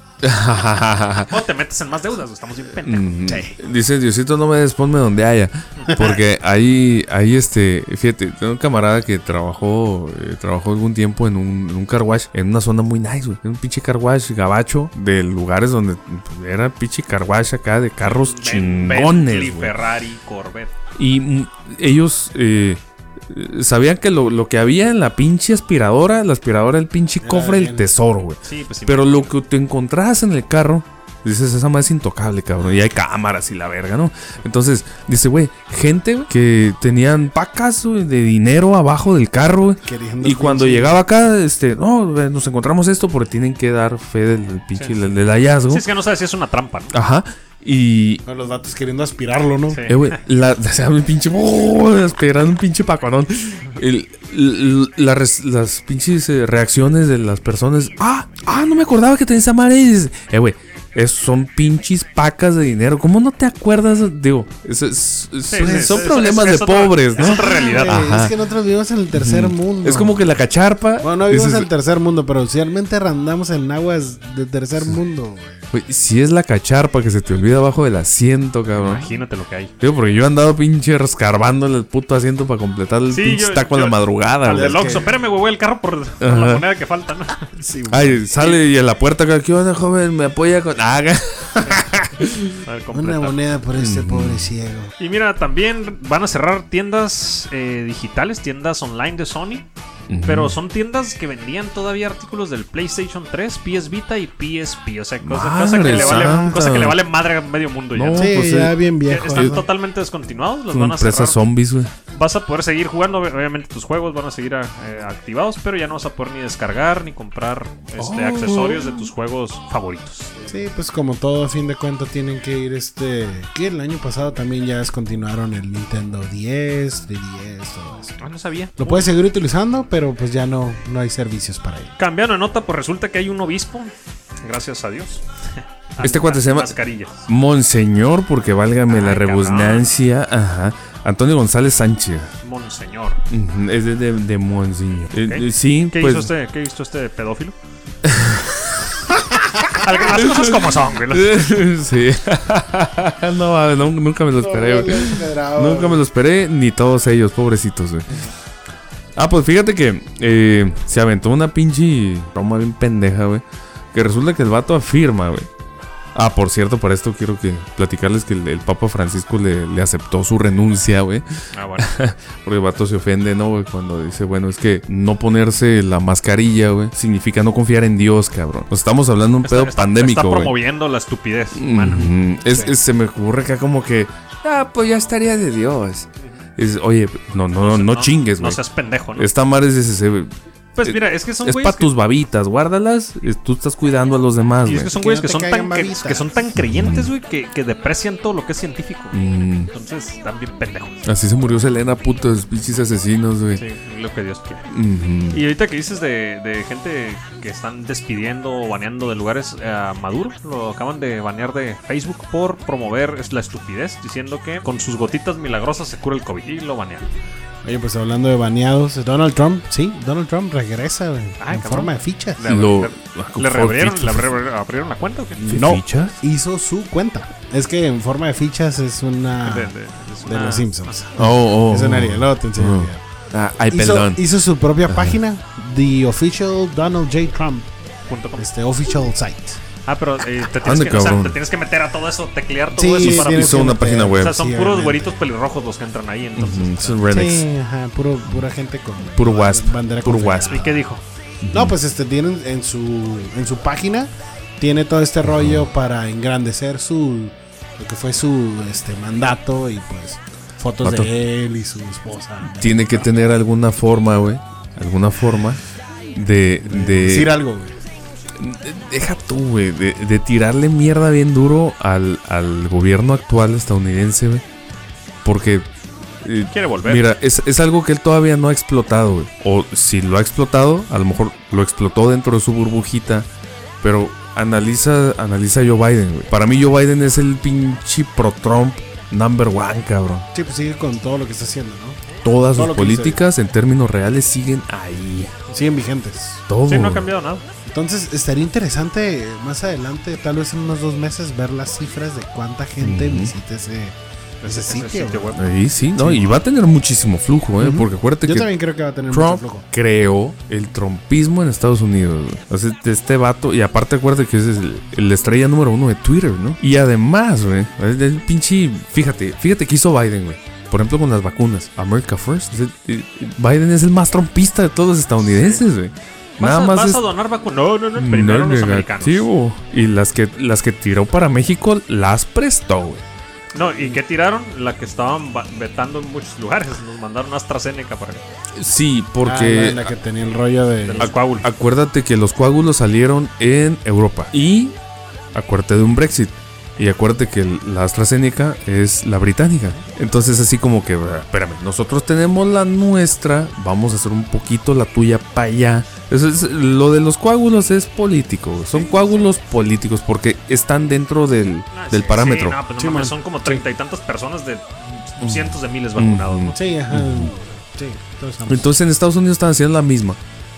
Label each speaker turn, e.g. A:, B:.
A: O te metes en más deudas, güey, estamos
B: Mm,
A: bien pendejos.
C: Sí.
B: Dice, Diosito, no me desponme donde haya. Porque ahí, ahí este, fíjate, tengo un camarada que trabajó, eh, trabajó algún tiempo en un, en un car wash, en una zona muy nice, güey. En un pinche car wash gabacho, de lugares donde pues, era pinche car wash acá de carros
A: Ben- Bentley,
B: chingones, güey.
A: Ferrari, Corvette.
B: Y mm, ellos eh, eh, sabían que lo, lo que había en la pinche aspiradora, la aspiradora, el pinche cofre, el
C: bien.
B: tesoro, güey.
A: Sí, pues sí.
B: Pero lo que te encontrabas en el carro, dices, esa madre es intocable, cabrón. Y hay cámaras y la verga, ¿no? Entonces, dice, güey, gente güey, que tenían pacas güey, de dinero abajo del carro, güey.
C: Queriendo
B: Y cuando
C: pinche-
B: llegaba acá, este, no, güey, nos encontramos esto porque tienen que dar fe del, del pinche
A: Sí.
B: del, del hallazgo.
A: Sí, es que no sabes si es una trampa, ¿no?
B: Ajá. Y,
C: No, los vatos queriendo aspirarlo, ¿no?
A: Sí.
B: eh, güey, la, o sea, un pinche. ¡oh! esperando un pinche paconón. El- l- la res- las pinches eh, reacciones de las personas. Ah, ah, no me acordaba que tenías esa madre. Y dices, Eh, güey, es- son pinches pacas de dinero. ¿Cómo no te acuerdas? Digo, es- es- es-
A: Sí, sí,
B: son
A: sí, es-
B: problemas de
A: es otra-
B: pobres,
A: Es
B: ¿no? Ah.
A: otra realidad.
C: Güey,
B: Ajá.
C: Es que nosotros vivimos en el tercer mundo.
B: Es como que la cacharpa.
C: Bueno, no vivimos
B: dices,
C: en el tercer mundo, pero realmente randamos en aguas de tercer mundo, güey.
B: güey, si es la cacharpa que se te olvida abajo del asiento, cabrón.
A: Imagínate lo que hay.
B: Digo, porque yo he andado pinche rescarbándole el puto asiento para completar el
A: Sí,
B: pinche
A: yo-
B: taco a
A: yo-
B: la
A: Al
B: madrugada, güey.
A: del Oxxo, espérame, güey, voy al carro por, por la moneda que falta, ¿no?
B: Ay, sale y en la puerta acá, ¿qué onda, joven? ¿Me apoya con...? Ah,
A: A ver,
C: Una
A: completar.
C: moneda por este pobre ciego.
A: Y mira, también van a cerrar tiendas eh, digitales, tiendas online de Sony. Pero son tiendas que vendían todavía artículos del PlayStation 3, PS Vita y PSP. O sea, cosa, cosa que,
B: Madre
A: le vale,
B: santa.
A: cosa que le vale madre a medio mundo ya.
B: No,
C: Sí,
B: pues,
C: ya
B: eh,
C: bien
A: Que
C: viejo.
A: Están
C: ¿no?
A: totalmente descontinuados, los
B: Son
A: van a cerrar.
B: empresas zombies, güey.
A: Vas a poder seguir jugando, ob- obviamente tus juegos van a seguir a- eh, activados, pero ya no vas a poder ni descargar ni comprar este,
B: Oh.
A: accesorios de tus juegos favoritos.
C: Sí, pues como todo, a fin de cuentas tienen que ir este... Que el año pasado también ya descontinuaron el Nintendo 10, 3DS, todo eso.
A: Ah, no sabía.
C: Lo puedes seguir utilizando, pero pues ya no, no hay servicios para él.
A: Cambiando de nota, pues resulta que hay un obispo, gracias a Dios.
B: Este cuate se llama-
A: Mascarillas.
B: Monseñor, porque válgame la
A: Ay, cabrón.
B: rebusnancia. Ajá. Antonio González Sánchez.
A: Monseñor.
B: Ujú, Es de, de, de Monseñor. Eh,
A: Ok.
B: eh, sí,
A: ¿Qué,
B: pues.
A: hizo este, ¿Qué hizo este pedófilo? Algunas cosas como son, güey.
B: sí. no, no, nunca me lo esperé, güey. Nunca me lo esperé, ni todos ellos, pobrecitos, güey. Ah, pues fíjate que eh, se aventó una pinche broma bien pendeja, güey. Que resulta que el vato afirma, güey. Ah, por cierto, para esto quiero que platicarles que el, el Papa Francisco le, le aceptó su renuncia, güey.
A: Ah, bueno.
B: Porque el vato se ofende, ¿no? güey? Cuando dice, bueno, es que no ponerse la mascarilla, güey, significa no confiar en Dios, cabrón. Nos estamos hablando de un
A: Está-
B: pedo
A: está-
B: pandémico,
A: Está
B: güey. Mm,
A: promoviendo la estupidez. humana.
B: Ujú. Es- es- se me ocurre acá como que, ah, pues ya estaría de Dios. Es, oye, no, no, no, chingues,
A: No
B: güey.
A: seas pendejo, ¿no?
B: Esta madre es, es, es,
A: pues mira, es que son güeyes
B: para
A: que-
B: tus babitas, guárdalas. es- Tú estás cuidando a los demás,
A: Y es
B: güey.
A: que son
C: Que
A: güeyes
C: no
A: que,
C: te
A: son
C: caigan
A: tan, que,
C: babitas.
A: que son tan creyentes, güey, que, que deprecian todo lo que es científico.
B: Mm,
A: Entonces, están bien pendejos.
B: Así se murió Selena, putos pinches asesinos, güey. Mm-hmm.
A: Sí, lo que Dios quiere.
B: Ujú.
A: Y ahorita que dices de, de gente que están despidiendo o baneando de lugares eh, a Maduro, lo acaban de banear de Facebook por promover es la estupidez, diciendo que con sus gotitas milagrosas se cura el COVID y lo banean.
C: Oye, pues hablando de baneados, Donald Trump, sí, Donald Trump regresa güey, en
A: Ah, cabrón.
C: forma de fichas.
A: Le,
B: Lo-
A: le- le reabrieron, le reabrieron- abrieron la cuenta o qué?
C: No,
B: ¿Fichas?
C: hizo su cuenta. Es que en forma de fichas es una
A: De,
C: de,
A: de- es una-
C: los Simpsons.
B: Oh, oh.
C: Es una área, luego te enseño el
B: Oh.
C: video.
B: Ah, ay,
C: Hizo,
B: perdón.
C: hizo su propia página, The Official Donald J. Trump,
A: punto com.
C: este official site.
A: Ah, pero eh, te, tienes
B: Ande,
A: que, o sea,
B: cabrón.
A: te tienes que meter a todo eso, teclear todo
C: Sí,
A: eso para...
C: tienes
B: Hizo
C: que
B: una
C: meter-
B: página
A: O
B: web.
A: sea, son
C: Sí,
A: puros
C: obviamente.
A: güeritos pelirrojos los que entran ahí, entonces...
B: Ujú,
A: está-
B: Son rednecks.
C: Sí, ajá, puro, pura gente con
B: Puro wasp, puro
C: confederada.
B: wasp.
A: ¿Y qué dijo?
C: No, pues este tienen en su en su página tiene todo este rollo para engrandecer su lo que fue su este mandato y pues fotos
B: Vato.
C: de él y su esposa.
B: Tiene que tener alguna forma, güey. Alguna forma de. de
C: decir algo. güey.
B: De- Deja tú, güey, de, de tirarle mierda bien duro al, al gobierno actual estadounidense, güey. Porque... eh,
A: Quiere volver.
B: Mira, es, es algo que él todavía no ha explotado, güey. O si lo ha explotado, a lo mejor lo explotó dentro de su burbujita. Pero analiza, analiza a Joe Biden, güey. Para mí Joe Biden es el pinche pro-Trump number one, cabrón.
C: Sí, pues sigue con todo lo que está haciendo, ¿no?
B: Todas
C: Todo lo
B: sus
C: que hizo,
B: políticas en términos reales siguen ahí.
C: Siguen vigentes.
B: Todo.
A: Sí, no ha
B: güey.
A: cambiado nada.
C: Entonces estaría interesante más adelante, tal vez en unos dos meses, ver las cifras de cuánta gente
B: Ujú.
C: visita ese, pues, ese
A: Ese
C: sitio.
A: sitio
C: güey.
A: web.
B: Ahí sí, no, y va a tener muchísimo flujo, ¿eh?
C: Ujú.
B: Porque acuérdate
C: Yo
B: que
C: también creo que va a tener
B: Trump
C: mucho flujo.
B: creó el trompismo en Estados Unidos. güey. O sea, este vato, y aparte acuérdate que es el, el estrella número uno de Twitter, ¿no? Y además, güey, el, el pinche, fíjate, fíjate que hizo Biden, güey. Por ejemplo, con las vacunas. America First. O sea, eh, Biden es el más trompista de todos los estadounidenses, güey.
A: ¿Vas,
B: Nada
A: a,
B: más
A: vas
B: es
A: a donar vacunas? No, no, no. Primero
B: no
A: los americanos.
B: negativo. Y las que, las que tiró para México las prestó, güey.
A: No, ¿y qué tiraron? La que estaban ba- vetando en muchos lugares. Nos mandaron AstraZeneca para acá.
B: Sí,
C: Ah,
B: porque
C: la que tenía el rollo de...
A: Los coágulos.
B: Acuérdate que los coágulos salieron en Europa. Y acuérdate de un Brexit. Y acuérdate que el- la AstraZeneca es la británica. Entonces así como que, "Ah, espérame, nosotros tenemos la nuestra, vamos a hacer un poquito la tuya para allá. Eso es, lo de los coágulos es político. Son coágulos políticos porque están dentro del,
A: Ah,
B: del
A: sí,
B: parámetro.
A: sí, no, pues no
C: Sí,
A: mames,
C: man.
A: son como treinta y tantas personas de cientos de miles vacunados.
B: Mm.
A: pues, ¿no?
C: Sí, ajá. Sí, todos estamos-
B: Entonces en Estados Unidos están haciendo la misma.